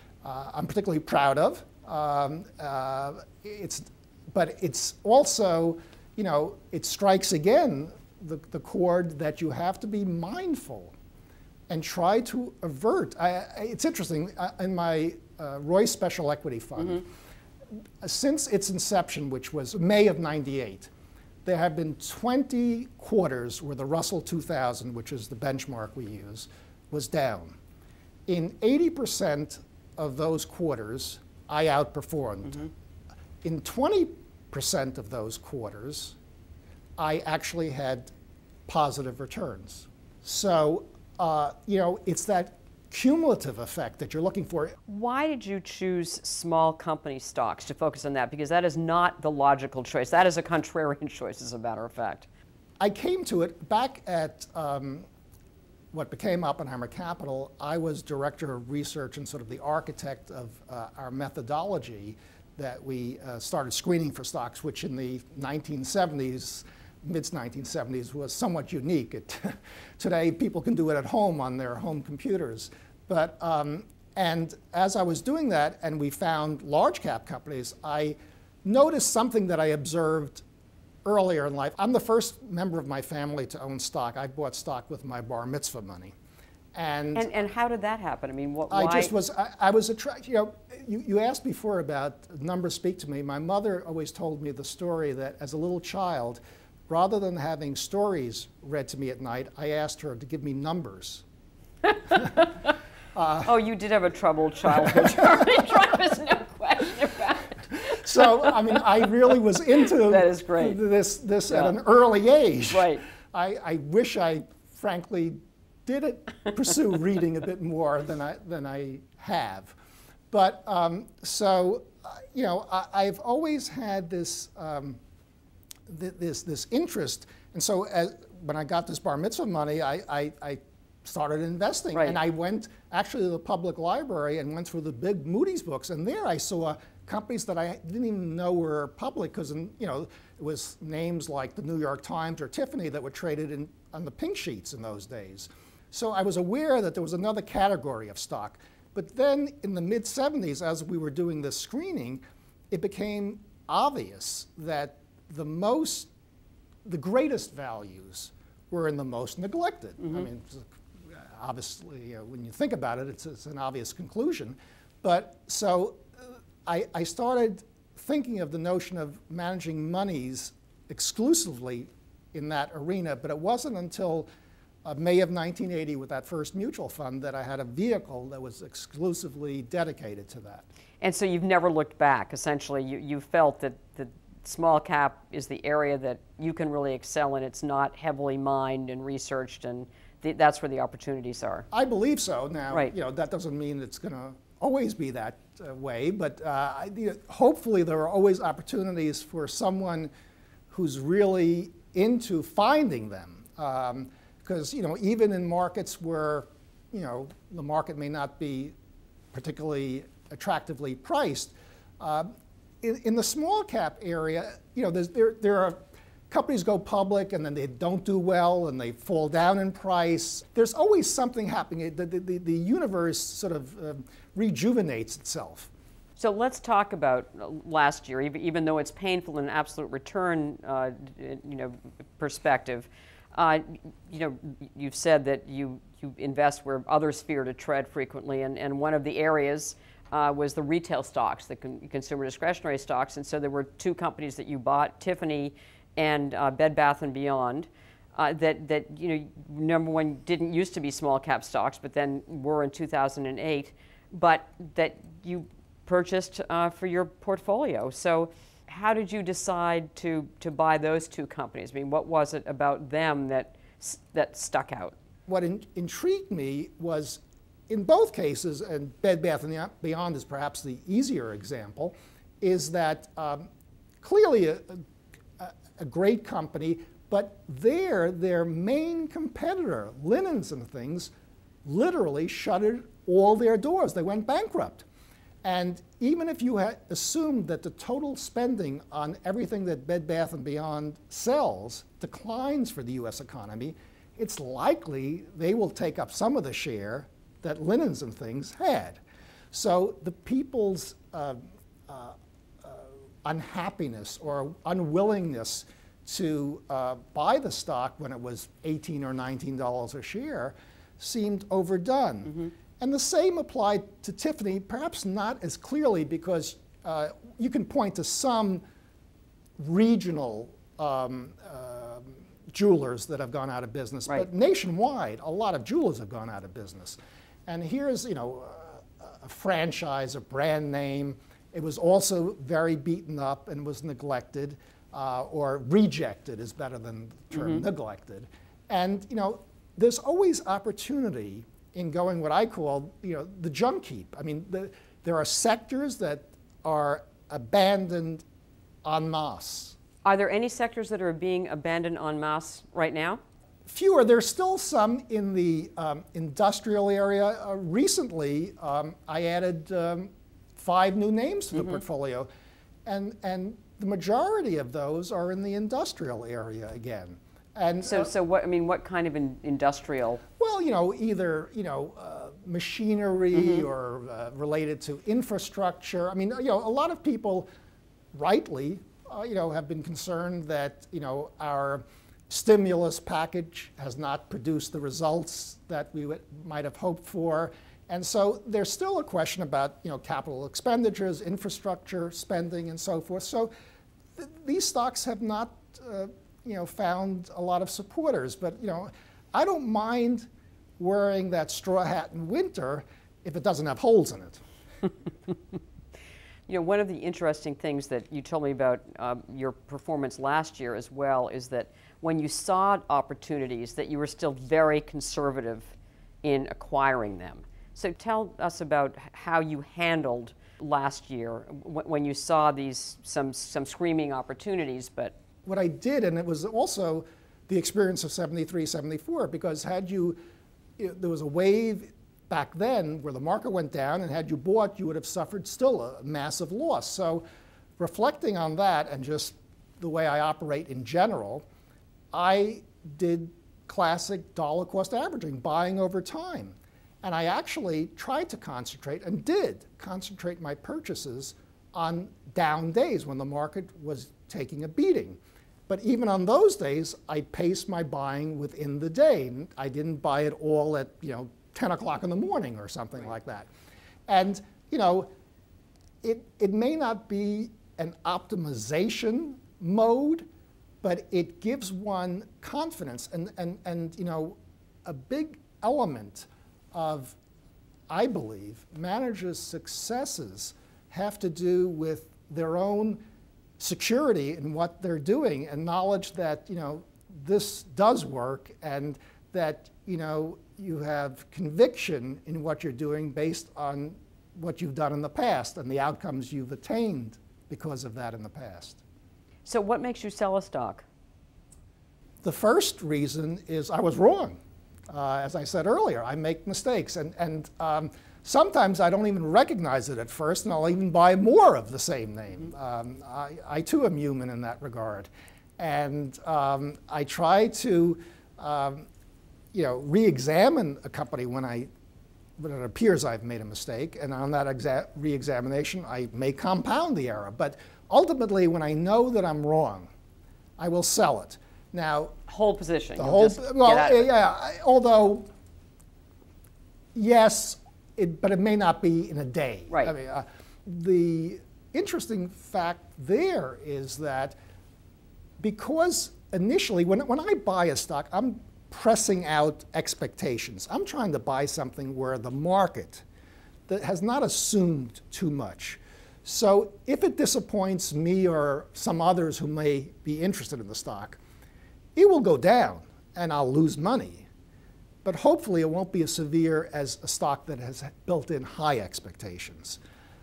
uh, I'm particularly proud of. Um, uh, it's, but it's also you know, it strikes again the, the chord that you have to be mindful and try to avert. I, it's interesting, in my uh, Royce Special Equity Fund, mm -hmm. since its inception, which was May of 98, there have been 20 quarters where the Russell 2000, which is the benchmark we use, was down. In 80% of those quarters, I outperformed. Mm -hmm. In 20 percent of those quarters, I actually had positive returns. So, uh, you know, it's that cumulative effect that you're looking for. Why did you choose small company stocks to focus on that? Because that is not the logical choice. That is a contrarian choice, as a matter of fact. I came to it back at um, what became Oppenheimer Capital. I was director of research and sort of the architect of uh, our methodology that we uh, started screening for stocks, which in the 1970s, mid 1970s, was somewhat unique. It, today, people can do it at home on their home computers. But, um, and as I was doing that, and we found large cap companies, I noticed something that I observed earlier in life. I'm the first member of my family to own stock. I bought stock with my bar mitzvah money. And, and, and how did that happen? I mean, what, I just was, I, I was attracted, you know, you, you asked before about numbers speak to me. My mother always told me the story that as a little child, rather than having stories read to me at night, I asked her to give me numbers. uh, oh, you did have a troubled childhood. Travis, no question about it. so, I mean, I really was into that is great. this, this yeah. at an early age. Right. I, I wish I, frankly, did it pursue reading a bit more than I, than I have. But um, so, uh, you know, I, have always had this, um, th this, this interest. And so as, when I got this bar mitzvah money, I, I, I started investing. Right. And I went actually to the public library and went through the big Moody's books, and there I saw companies that I didn't even know were public because, you know, it was names like the New York Times or Tiffany that were traded in, on the pink sheets in those days. So I was aware that there was another category of stock. But then in the mid 70s, as we were doing this screening, it became obvious that the most, the greatest values were in the most neglected. I mean, obviously, uh, when you think about it, it's, it's an obvious conclusion. But so uh, I, I started thinking of the notion of managing monies exclusively in that arena, but it wasn't until uh, May of 1980 with that first mutual fund that I had a vehicle that was exclusively dedicated to that. And so you've never looked back. Essentially, you, you felt that the small cap is the area that you can really excel in. It's not heavily mined and researched, and the, that's where the opportunities are. I believe so. Now, Right. you know, that doesn't mean it's going to always be that uh, way, but uh, I, you know, hopefully there are always opportunities for someone who's really into finding them. Because, you know, even in markets where, you know, the market may not be particularly attractively priced, uh, in, in the small cap area, you know, there, there are companies go public and then they don't do well and they fall down in price. There's always something happening. The, the, the universe sort of um rejuvenates itself. So let's talk about uh, last year, even, though it's painful in an absolute return, uh, you know, perspective. Uh, you know, you've said that you, you invest where others fear to tread frequently, and, and one of the areas uh, was the retail stocks, the con- consumer discretionary stocks. And so there were two companies that you bought, Tiffany and uh, Bed Bath and Beyond. Uh, that, that you know number one didn't used to be small cap stocks, but then were in 2008, but that you purchased uh, for your portfolio. So, how did you decide to to buy those two companies? I mean, what was it about them that that stuck out? What in, intrigued me was, in both cases, and Bed Bath and Beyond is perhaps the easier example, is that um, clearly a, a, a great company, but there their main competitor, Linens and Things, literally shuttered all their doors. They went bankrupt. And even if you had assumed that the total spending on everything that Bed Bath and Beyond sells declines for the U.S. economy, it's likely they will take up some of the share that Linens and Things had. So the people's uh, uh, uh, unhappiness or unwillingness to uh, buy the stock when it was 18 or 19 dollars a share seemed overdone. And the same applied to Tiffany, perhaps not as clearly because uh, you can point to some regional um, um jewelers that have gone out of business, Right. but nationwide, a lot of jewelers have gone out of business. And here's, you know, uh, a franchise, a brand name. It was also very beaten up and was neglected, uh, or rejected is better than the term neglected. And you know, there's always opportunity in going what I call, you know, the junk heap. I mean, the, there are sectors that are abandoned en masse. Are there any sectors that are being abandoned en masse right now? Fewer. There's still some in the um, industrial area. Uh, recently, um, I added um, five new names to the portfolio, and and the majority of those are in the industrial area again. And So, uh, so what I mean, what kind of in, industrial? well, you know, either you know uh, machinery or uh, related to infrastructure. I mean, you know, a lot of people, rightly, uh, you know, have been concerned that you know our stimulus package has not produced the results that we would, might have hoped for. And so there's still a question about you know capital expenditures, infrastructure spending, and so forth. So th- these stocks have not uh, you know found a lot of supporters. But you know, I don't mind wearing that straw hat in winter if it doesn't have holes in it. You know, one of the interesting things that you told me about um, your performance last year as well is that when you saw opportunities, that you were still very conservative in acquiring them. So tell us about how you handled last year when you saw these some some screaming opportunities, but what I did, and it was also the experience of 73, 74, because had you, there was a wave back then where the market went down, and had you bought, you would have suffered still a massive loss. So, reflecting on that and just the way I operate in general, I did classic dollar cost averaging, buying over time. And I actually tried to concentrate and did concentrate my purchases on down days when the market was taking a beating. But even on those days, I paced my buying within the day. I didn't buy it all at you know 10 o'clock in the morning or something right. like that. And you know, it, it may not be an optimization mode, but it gives one confidence. And, and, and you know, a big element of, I believe, managers' successes have to do with their own security in what they're doing and knowledge that you know this does work and that you know you have conviction in what you're doing based on what you've done in the past and the outcomes you've attained because of that in the past. So what makes you sell a stock? The first reason is I was wrong. Uh, as I said earlier, I make mistakes and, and um, Sometimes I don't even recognize it at first, and I'll even buy more of the same name. Um, I, I, too am human in that regard. And um, I try to, um, you know, re-examine a company when I when it appears I've made a mistake, and on that re-examination, I may compound the error. But ultimately, when I know that I'm wrong, I will sell it. Now, whole position. The whole well, yeah. Although, yes, it, but it may not be in a day. Right. I mean, uh, the interesting fact there is that because initially, when, when I buy a stock, I'm pressing out expectations. I'm trying to buy something where the market that has not assumed too much. So if it disappoints me or some others who may be interested in the stock, it will go down and I'll lose money but hopefully it won't be as severe as a stock that has built in high expectations.